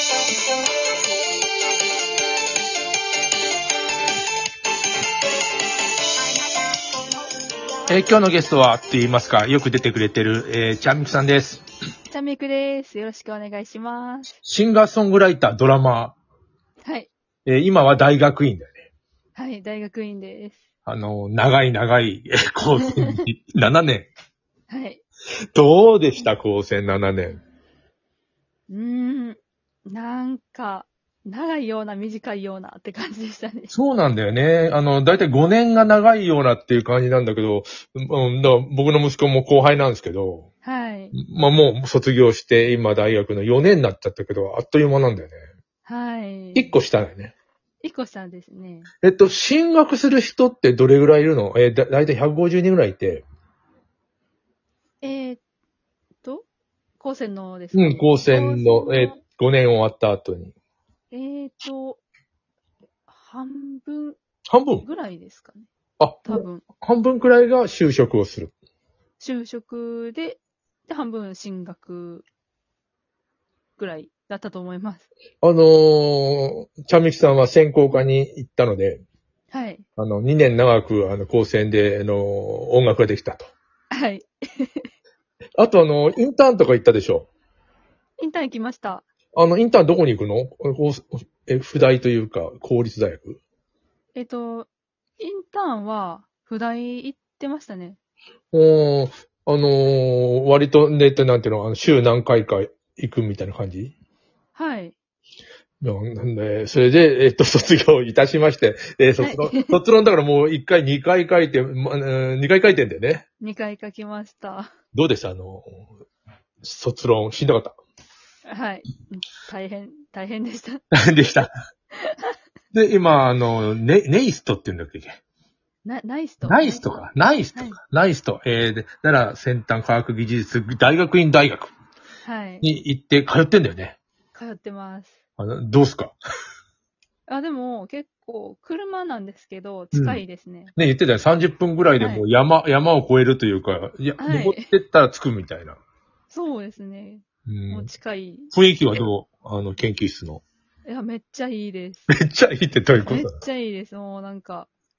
えー今日のゲストはって言いますか、よく出てくれてる、えー、チャンミクさんです。チャンミクです。よろしくお願いします。シンガーソングライター、ドラマはい。ー、えー今は大学院だよね。はい、大学院です。あの、長い長い、えー高専に7年。はい。どうでした、高専7年。うーん、なんか、長いような短いようなって感じでしたね。そうなんだよね。あの、だいたい5年が長いようなっていう感じなんだけど、うん、だから僕の息子も後輩なんですけど、 はい。まあもう卒業して、今大学の4年になっちゃったけど、あっという間なんだよね。はい。 1個下だよね。一個さんですね。えっと、進学する人ってどれぐらいいるのえーだ、だいたい150人ぐらいいて。えー、っと、高専のですうね。ん、高専の、えー、5年終わった後に。えー、っと、半分半分ぐらいですかね。あ、多分、半分くらいが就職をする。就職で、で半分進学ぐらいだったと思います。あのー、ちゃみきさんは専攻科に行ったので、はい。あの、2年長く、あの、高専で、あのー音楽ができたと。はい。あと、あのー、インターンとか行ったでしょインターン行きました。あの、インターンどこに行くのこうえ、不大というか、公立大学。えっと、インターンは、普大行ってましたね。おーあのー割とネットなんていうの、あの週何回か行くみたいな感じはい。ななんで、それで、えっと、 卒業いたしまして、えー卒論、卒論だからもう1回、2回書いて、ま、2回書いてんだよね。 2回書きました。どうでしたあの、卒論、しんどかっはい。大変、大変でした。た。 でした。で、今、あの、ネ、ネイストって言うんだっけな、ナイスと。ナイストか。ナイストはいか。ナイスト。えー、で、なら、先端科学技術大学院大学はい。に行って通ってんだよね。通ってます。あの、どうすかあ、でも、結構、車なんですけど、近いですね。ね、言ってたよ。30分ぐらいでもう山、山を越えるというか、いや、はい登ってったら着くみたいな。そうですね。うもんう。近い。い雰囲気はどうあの、研究室の。や、めっちゃいいです。めっちゃいいってどういうこめっとだちゃいいです。もうなんか、